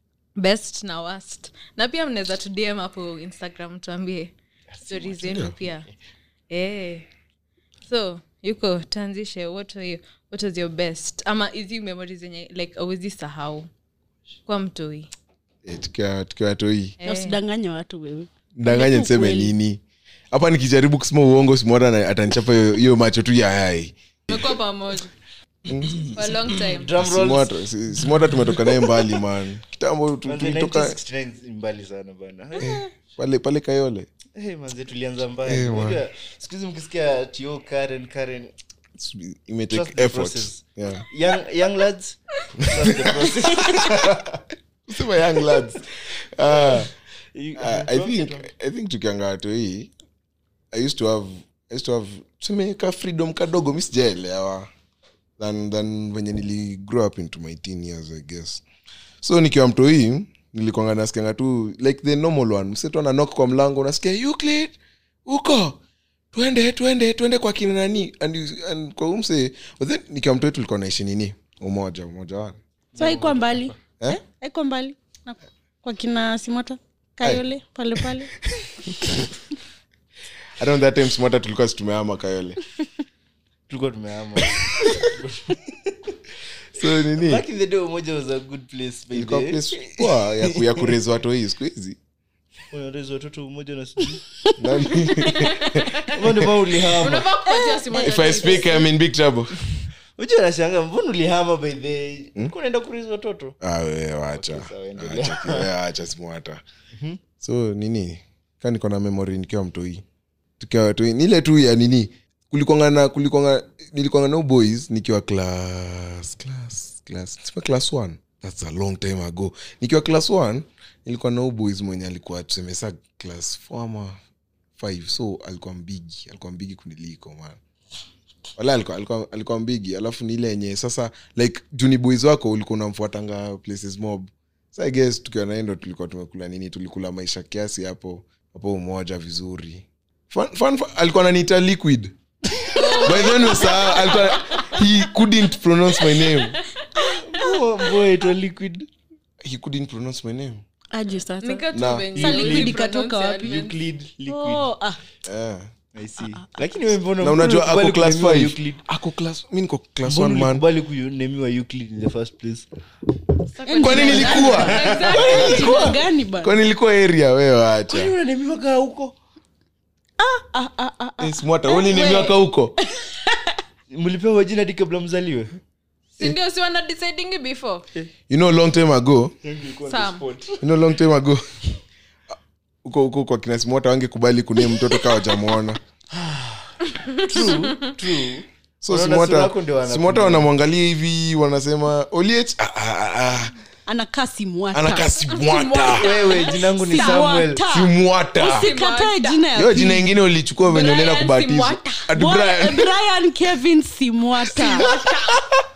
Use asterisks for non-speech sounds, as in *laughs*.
best na worst na pia mnaweza tudm hapo instagram tuambie stori zenu pia eh so yuko tanzishe what are you, what was your best ama hizi memories zenye like awezi sahau kwa mtoi eh, tukiwa tukiwa watoi Na usidanganye watu wewe mdanganye Ni niseme ukweli. nini hapa nikijaribu kusema uongo simwata na- atanichapa hiyo- hiyo macho tu yayai tumekuwa pamoja for a long time Drum rolls. simwata tumetoka naye mbali man kitambo tu- Manze, tulitoka 1969 ni mbali sana bana Eh. pale pale kayole Eh, manze tulianza mbali Eh, man. Unajua, siku hizi mkisikia tio karen karen It's- imetake Trust the effort process. Yeah. young, young lads trust the process. Sema young lads Ah. You- *laughs* I- I you think talk it I think tukiangaa to hii i used to have i used to have tuseme ka freedom kadogo mi sijaelewa than than venye nili grow up into my teen years i guess so nikiwa mto hii nilikwanga nasikianga tu like the normal one msetu ananok kwa mlango unasikia euclid huko twende twende twende kwa kina nani and, you- and kwa umse but then nikiwa mtoi tulikuwa naishi nini umoja umoja wana so haikuwa mbali eh? haikuwa mbali na kwa kina simota kayole pale pale around that time smata tulikuwa situmeama kayole on. tulikuwa tumehama so nini back in the day umoja was a good place by Ilikuwa the- place poa ya ku- ya kurezi watu hii siku hizi unarezi watoto umoja na *laughs* sijui Nani- Ama ndio maana ulihama unafaa kupatia simu if i speak i'm in big trouble unajua nashanga mbona ulihama by the Hmm? ulikuwa unaenda kurezi *laughs* watoto ah wewe wacha sawa, endelea. Acha ki- wewe acha simwata so nini ka niko na memory nikiwa mtoi tukiwa watoi nile tu ya nini kulikwanga na kulikwanga nilikwanga no boys nikiwa class class class sema class one that's a long time ago nikiwa class one nilikuwa no boys mwenye alikuwa tuseme sa class four ama five so alikuwa mbigi alikuwa mbigi kuniliko man wala alikuwa, alikuwa, alikuwa mbigi alafu ni ile yenye sasa like juni boys wako ulikuwa unamfuatanga places mob so i guess tukiwa naendo tulikuwa tumekula nini tulikula maisha kiasi hapo hapo umoja vizuri fun, fun, fun, alikuwa ananiita liquid by then umesahau, alikuwa he couldn't pronounce my name mboaitwa liquid he couldn't pronounce my name *laughs* aje sasa Nikatubenya. Sa liquid ikatoka wapi? Admin. euclid liquid Oh, ah, yeah. i see Ah, lakini we mbona na unajua mbona ako ulikubali class kunamiwa 5 Euclid? ako class mi niko class Mbona 1 man ulikubali kunamiwa euclid in the first place kwa nini nilikuwa Exactly. kitu gani bana kwa nini nilikuwa area wewe Kwani acha unanamiwa kaa huko Ah, ah, ah, ah. smwata uni nimiaka huko mlipewa jina hadi kabla mzaliwe Si ndio, si wana deciding before you know long time ago Sam. you know long time *laughs* ago huko huko kwa kinasimota wangekubali kunie mtoto kawa jamwona *laughs* True, true. so Wanaona sura simota yako ndio wanapenda. simota wanamwangalia hivi wanasema oliech ah, ah, ah, anakaa simwata. ah, anakaa simwata wewe jinangu ni samuel Simwata. simwata Usikatae jina ya yo jina ingine ulichukua venye ulienda Brian kubatiza Simwata. Ati Brian. Brian. Brian Kevin Simwata.